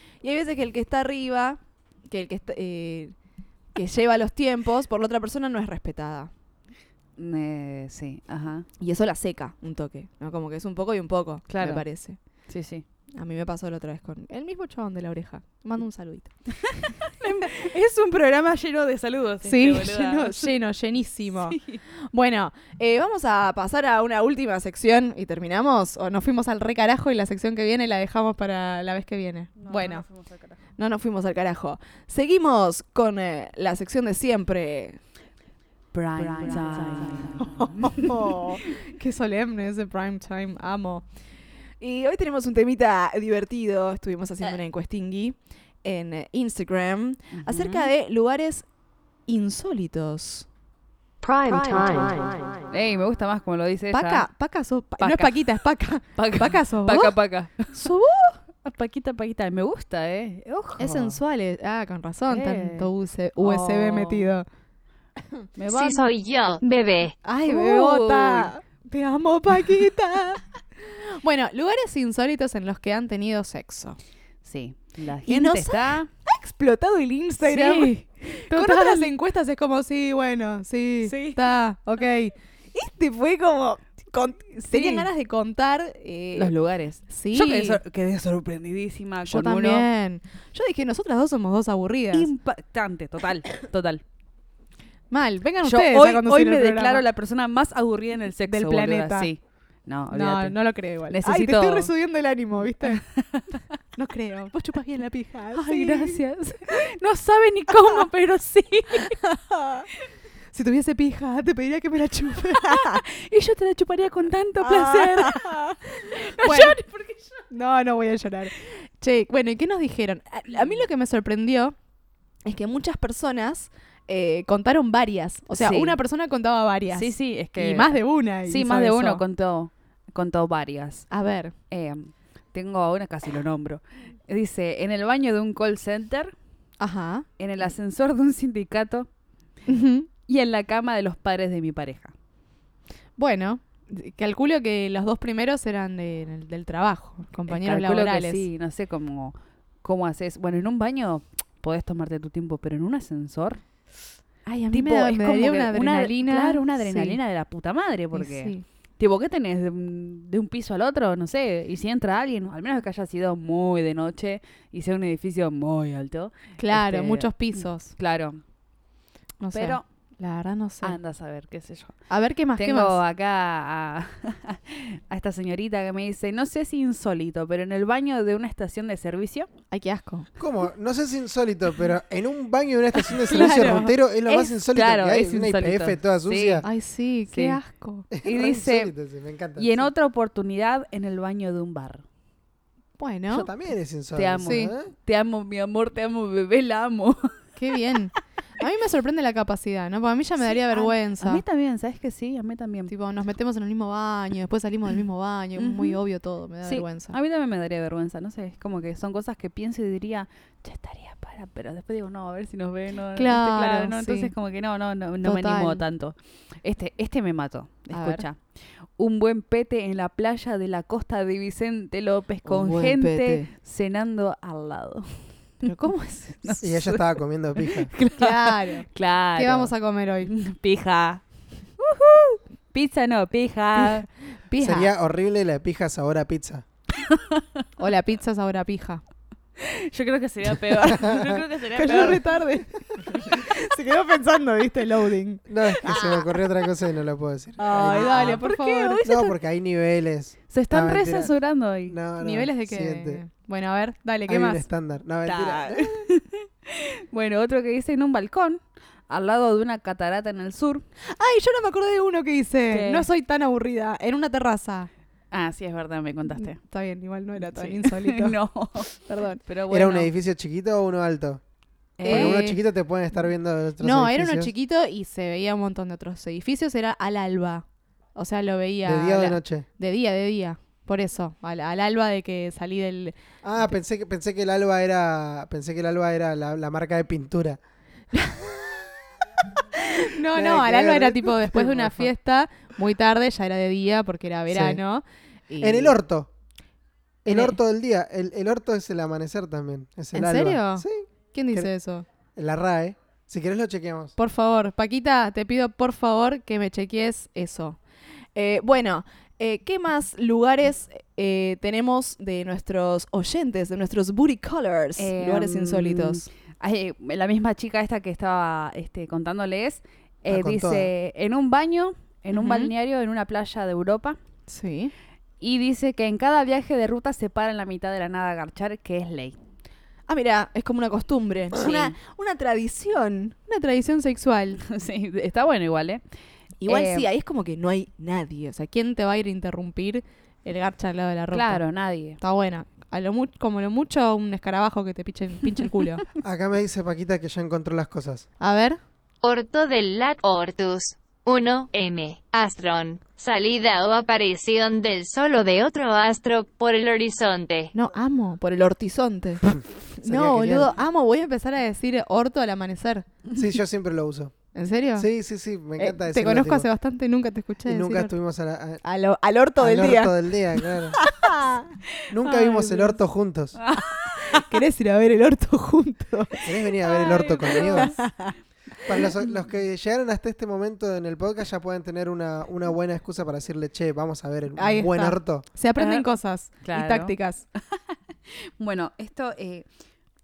Y hay veces que el que está arriba, que el que está- eh, que lleva los tiempos, por la otra persona no es respetada. Eh, sí, ajá. Y eso la seca un toque, ¿no? Como que es un poco y un poco, Claro. me parece. Sí, sí. A mí me pasó la otra vez con el mismo chabón de la oreja. Mando un saludito. Es un programa lleno de saludos. este, Sí, lleno, lleno, llenísimo. Bueno, eh, vamos a pasar a una última sección y terminamos. O nos fuimos al re carajo y la sección que viene la dejamos para la vez que viene. bueno. No nos fuimos al carajo. Seguimos con eh, la sección de siempre. Prime, Prime time. qué solemne ese prime time, amo. Y hoy tenemos un temita divertido. Estuvimos haciendo una encuestingui en eh, Instagram acerca de lugares insólitos. Prime time. Ey, me gusta más como lo dice ella. Paca, paca sos. pa- Paca. No es Paquita, es paca. Paca. Paca sos. Paca, vos? paca. ¿Sos vos? Paquita, Paquita. Me gusta, ¿eh? Ojo. Es sensual. es- Ah, con razón, Eh. tanto US- USB Oh. metido. Me va. Sí soy yo, bebé. ¡Ay, Uy. bebota! ¡Te amo, Paquita! bueno, lugares insólitos en los que han tenido sexo. Sí. La Y gente nos- está. Ha explotado el Instagram. Sí. Con Total. otras encuestas es como, sí, bueno, sí, Sí. está, ok. Este fue como... con- Tenían Sí. ganas de contar... eh, Los lugares. sí, Yo quedé, sor- quedé sorprendidísima yo con uno. también. Yo dije, nosotras dos somos dos aburridas. Impactante, total, total. Mal, vengan Yo ustedes hoy, a conducir hoy el me programa. declaro la persona más aburrida en el sexo Del boluda, planeta. Sí. No, No, olvídate. no lo creo igual. Ay, te Necesito- estoy resubiendo el ánimo, ¿viste? no creo. Vos chupas bien la pija. Ay, sí. gracias. No sabe ni cómo, pero sí. Ah. Si tuviese pija, te pediría que me la chupes. Y yo te la chuparía con tanto placer. Ah. No Bueno. llores, porque yo- No, no voy a llorar. Che, bueno, ¿y qué nos dijeron? A, a mí lo que me sorprendió es que muchas personas eh, contaron varias. O sea, Sí. una persona contaba varias. Sí, sí, es que. Y Eh, más de una. Sí, hizo más de eso. uno contó, contó varias. A ver. Eh, tengo ahora casi lo nombro. Dice: en el baño de un call center, Ajá. en el ascensor de un sindicato Ujú. y en la cama de los padres de mi pareja. Bueno, calculo que los dos primeros eran de- del- del trabajo, compañeros Calculo que laborales. sí, no sé cómo, cómo haces. Bueno, en un baño podés tomarte tu tiempo, pero en un ascensor. Ay, a mí Tipo, me, da- es me como daría que una adrenalina. claro, una Sí. adrenalina de la puta madre, Y porque. sí. Tipo, ¿qué tenés de un, de un piso al otro? No sé. Y si entra alguien, al menos que haya sido muy de noche y sea un edificio muy alto. Claro, Este, muchos pisos. Claro. No sé. Pero la verdad no sé. anda a ver, qué sé yo. A ver qué más, Ah, qué Tengo más. acá a, a esta señorita que me dice, no sé si insólito, pero en el baño de una estación de servicio Ay, qué asco. ¿Cómo? No sé si insólito, pero en este un baño de una estación de servicio Claro. rutero es lo más Es- insólito claro, que hay. es una insólito. IPF toda Sí. sucia. Ay, sí, Sí. qué asco. y Re dice, insólito ese, me encanta. y en Sí. otra oportunidad en el baño de un bar. Bueno, Yo también es insólito. Te amo. ¿eh? Te amo, mi amor, te amo, bebé, la amo. qué bien. A mí me sorprende la capacidad, ¿no? Porque a mí ya me Sí, daría a- vergüenza. A mí también, ¿sabes que sí? A mí también. tipo, nos metemos en el mismo baño, después salimos del mismo baño, Ujú. muy obvio todo, me da Sí, vergüenza. A mí también me daría vergüenza, no sé, es como que son cosas que pienso y diría, ya estaría para, pero después digo, no, a ver si nos ven. No, este, Claro, no, sí. Entonces como que no, no, no, no me Total. animo tanto. Este, este me mató, A ver. escucha. Un buen pete en la playa de la costa de Vicente López Un con buen gente pete. cenando al lado. Pero ¿cómo es? No Y ella sé. estaba comiendo pija. claro. Claro. ¿Qué vamos a comer hoy? Pija. Ujú. Pizza no, pija. Pija. Sería horrible la pija sabor a pizza. O la pizza sabor a pija. Yo creo que sería peor. Yo creo que sería Cayó peor. re tarde. Se quedó pensando, ¿viste? Loading. No, es que se me ocurrió otra cosa y no la puedo decir. Ay, Hay- dale, por, ¿Por qué? favor. Hoy se, No, está- porque hay niveles. se están No, re mentira. censurando hoy. No, no, Niveles de que. siguiente. Bueno, a ver, dale, ¿qué Hay un más? estándar. No, mentira. ¿Eh? bueno, otro que dice en un balcón, al lado de una catarata en el sur. Ay, yo no me acordé de uno que hice. ¿Qué? No soy tan aburrida. En una terraza. Ah, sí, es verdad, me Mm, contaste. Está bien, igual no era tan Sí. insólito. no, Perdón. pero bueno. ¿Era un edificio chiquito o uno alto? Porque Eh, uno chiquito te pueden estar viendo de otros No, era uno edificios. chiquito y se veía un montón de otros edificios. Era al alba. O sea, lo veía. ¿De día o a de la- noche? De día, de día. Por eso, al, al alba de que salí del... Ah, pensé que, pensé que el alba era, pensé que el alba era la, la marca de pintura. No, Nada no, que al alba ver. era tipo después de una Por favor. fiesta, muy tarde, ya era de día porque era verano. y- En el orto. El En el- orto del día. El, el orto es el amanecer también. es el ¿En alba. serio? Sí, ¿Quién dice Cre- eso? en la RAE. Si querés lo chequeamos. Por favor, Paquita, te pido por favor que me chequees eso. Eh, bueno, eh, ¿qué más lugares eh, tenemos de nuestros oyentes, de nuestros booty callers? Em, lugares insólitos. ay, la misma chica esta que estaba este, contándoles eh, Ah, con dice, en un baño, en un Ujú. balneario, en una playa de Europa. Sí. Y dice que en cada viaje de ruta se para en la mitad de la nada a garchar, que es ley. Ah, mira, es como una costumbre, Sí. una, una tradición, una tradición sexual. sí, está bueno igual, ¿eh? Igual Eh, sí, ahí es como que no hay nadie. O sea, ¿quién te va a ir a interrumpir el garcha al lado de la ropa? Claro, nadie. Está buena. A lo mu- como lo mucho, un escarabajo que te pinche, pinche el culo. Acá me dice Paquita que ya encontró las cosas. A ver. Orto del lat hortus. 1. M. Astrón. Salida o aparición del sol o de otro astro por el horizonte. No, amo, por el hortizonte. Sería no, genial. boludo, amo. Voy a empezar a decir orto al amanecer. Sí, yo siempre lo uso. ¿En serio? Sí, sí, sí, me Eh, te encanta decirlo, conozco tipo, hace bastante y nunca te escuché Y decir nunca orto. estuvimos a la- a- Al, o- al orto del al día. orto del día, claro. nunca Ay, vimos el Dios. orto juntos. ¿Querés ir a ver el orto juntos? ¿Querés venir a ver el Ay, orto conmigo? Dios. Para los, los que llegaron hasta este momento en el podcast ya pueden tener una, una buena excusa para decirle, che, vamos a ver el Ahí un buen está. orto. Se aprenden Ah, cosas y claro. tácticas. Bueno, esto eh,